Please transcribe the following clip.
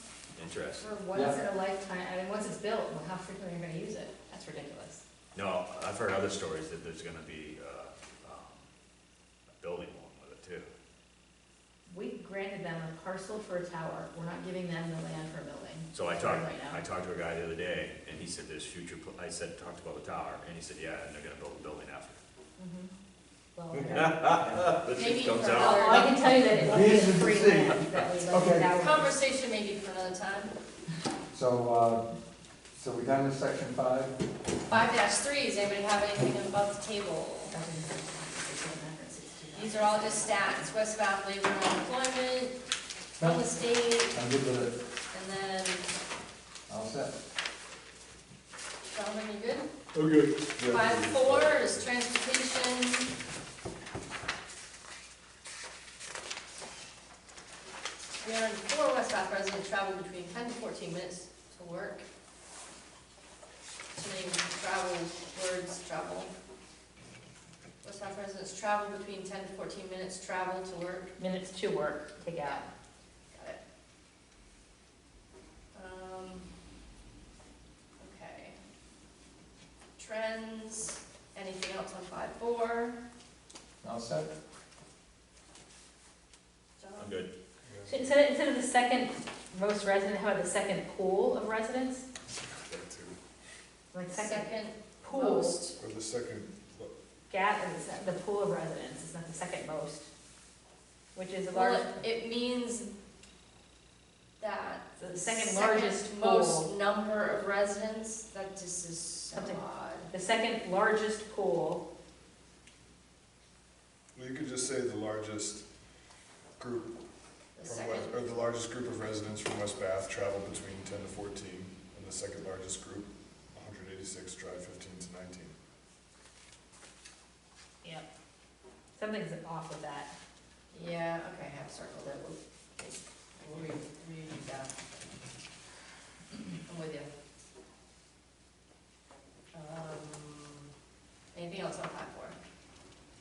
interesting. for once in a lifetime, I mean, once it's built, well, how frequently are you gonna use it? That's ridiculous. No, I've heard other stories that there's gonna be, uh, um, a building along with it too. We granted them a parcel for a tower, we're not giving them the land for a building. So I talked, Right now. I talked to a guy the other day, and he said there's future, pl- I said, talked about the tower, and he said, yeah, and they're gonna build a building after. Mhm. Well, Yeah. The shit Maybe comes for out. Well, I can tell you that it would This be is the free thing. land that we let Okay. the tower. Conversation maybe for another time. So, uh, so we done with section five? Five dash three, does anybody have anything above the table? These are all just stats, West Bath labor and employment, from the No, state, I'm good with it, and then, all set. Sheldon, you good? Oh, good. Five four is transportation. We are in four West Bath residents travel between ten to fourteen minutes to work. Too many travel words, travel. West Bath residents travel between ten to fourteen minutes travel to work. Minutes to work, take out. Got it. Um, okay. Trends, anything else on five four? All set? I'm good. So Instead, of- instead of the second most resident, how about the second pool of residents? Like second Second pool, most, Or the second, look, gap, is the- the pool of residents, it's not the second most, which is a large, well, it- it means that. the second largest pool. Most number of residents, that just is so Something. odd. The second largest pool, well, you could just say the largest group The from West, second, or the largest group of residents from West Bath travel between ten to fourteen, and the second largest group, one hundred eighty-six, drive fifteen to nineteen. yep, something's off with that. yeah, okay, I have circled it, we'll, we'll re- redo that. I'm with you. Um, anything else on five four?